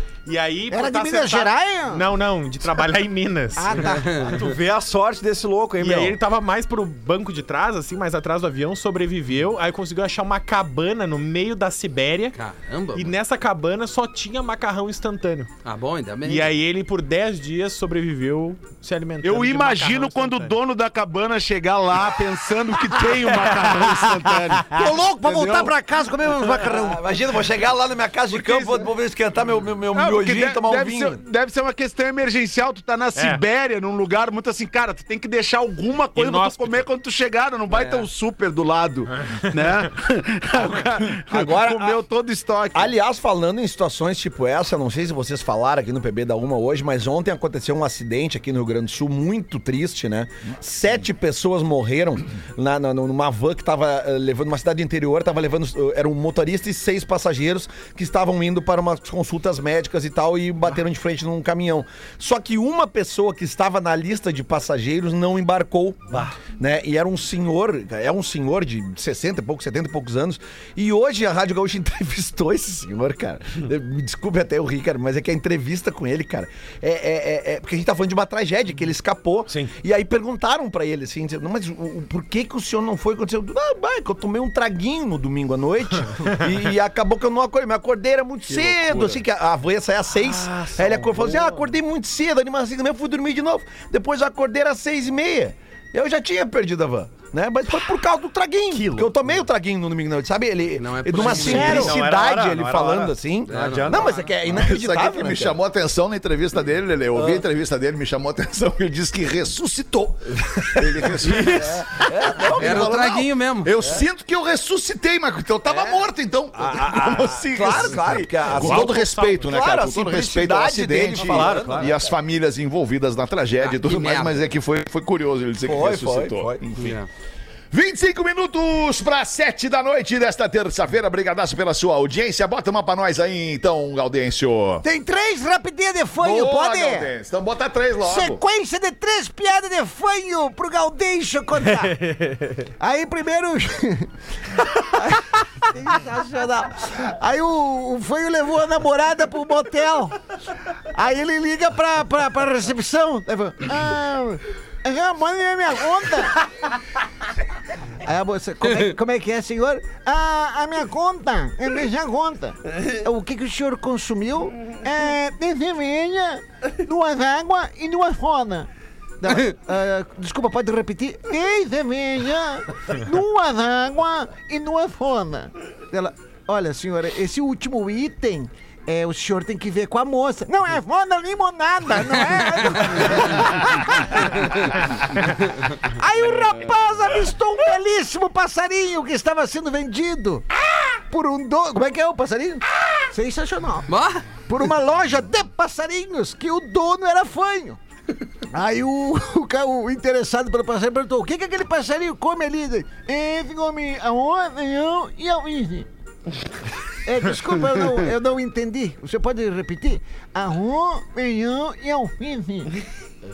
E aí. por Era de tá Minas sentado- Gerais? Não, não, de trabalhar em Minas. Tu vê a sorte desse louco, hein, E meu? aí ele tava mais pro banco de trás, assim, mais atrás do avião, sobreviveu. Aí conseguiu achar uma cabana no meio da Sibéria. Caramba, E mano. nessa cabana só tinha macarrão instantâneo. Ah, bom, ainda bem. E aí ele, por 10 dias, sobreviveu se alimentando. Eu de imagino macarrão quando o instantâneo. dono da cabana chegar lá pensando que tem um macarrão instantâneo. Tô louco pra voltar pra casa comer uns macarrão. Ah, Imagina, vou chegar lá na minha casa de campo, vou, vou vir esquentar meu, meu, meu Não, porque miojinho de- e tomar um deve, vinho. ser, deve ser uma questão emergencial. Tu tá na Sibéria, num lugar muito assim, cara, tu tem que deixar alguma coisa Inóspito. pra tu comer quando tu chegar, não É. vai ter um super do lado, né? Agora, comeu todo o estoque. Aliás, falando em situações tipo essa, não sei se vocês falaram aqui no PB da Uma hoje, mas ontem aconteceu um acidente aqui no Rio Grande do Sul muito triste, né? Sete pessoas morreram na, na- numa van que tava eh, levando uma cidade interior, tava levando. eh, Era um motorista e seis passageiros que estavam indo para umas consultas médicas e tal e bateram de frente num caminhão. Só que uma pessoa que estava na lista de passageiros não embarcou, né? E era um senhor, é um senhor de 60 e poucos, 70 e poucos anos. E hoje a Rádio Gaúcha entrevistou esse senhor, cara. Eu- Me desculpe até eu rir, cara, mas é que a entrevista com ele, cara, é, é- é- é- porque a gente tá falando de uma tragédia, que ele escapou. Sim. E aí perguntaram pra ele assim, não, mas o- o- por que que o senhor não foi? Aconteceu, ah, bah, que eu tomei um traguinho no domingo à noite e, e acabou que eu não acordei, me acordei era muito cedo, assim, que a, a van ia sair às seis. aí ele acordou, falou assim, ah, acordei muito cedo, ali umas seis da manhã, fui dormir de novo. Depois eu acordei às seis e meia. Eu já tinha perdido a van. Né? Mas foi por causa do traguinho. Porque eu tomei o traguinho no domingo, à noite, sabe? Ele, Não é de uma possível. Não, era simplicidade, hora, ele não era falando hora. assim. Não, adianta. mas é que é Isso aqui que inacreditável. me né, cara? chamou a atenção na entrevista dele, Lele. Eu ouvi a entrevista dele, me chamou a atenção. Ele disse que ressuscitou. Ele ressuscitou. Ele Era o falou, traguinho "Não, mesmo." Eu sinto que eu ressuscitei, mas então eu tava É? morto, então. Como assim, Ah, claro, ressuscitei? claro, porque a- tá Com todo respeito, né, Claro, cara? a Com todo respeito ao simplicidade dele acidente falando, né? e, claro, e as famílias envolvidas na tragédia e tudo mais, merda. mas é que foi, foi curioso ele dizer que Foi, foi, ressuscitou. foi. Enfim. 25 minutos para 7 da noite desta terça-feira. Brigadaço pela sua audiência. Bota uma pra nós aí, então, Gaudêncio. Tem três rapidinhas de fanho, Boa, pode? Gaudêncio. Então bota três logo. Sequência de três piadas de fanho pro Galdeixo contar. Aí primeiro. Sensacional. Aí o, o Fanho levou a namorada pro motel. Aí ele liga pra, pra, pra recepção. Aí fala, ah, manda aí minha conta. Aí a moça, como é, como é que é, senhor? Ah, a minha conta, é minha conta. O que, que o senhor consumiu? É, de cerveja, duas águas e duas fonas. Não, ah, desculpa, pode repetir? Ei, cerveja, duas água e duas fona. Ela, olha, senhora, esse último item. É, o senhor tem que ver com a moça. Não, é foda limonada, não é? Aí o rapaz avistou um belíssimo passarinho que estava sendo vendido por um dono. Como é que é o passarinho? Sensacional. Bah! Por uma loja de passarinhos que o dono era fanho. Aí o, o, ca- o interessado pelo passarinho perguntou: o que, que aquele passarinho come ali? Ele "Ele come a eu e a uísque." É, desculpa, eu não, eu não entendi. Você pode repetir? Arroz, feijão e alfice.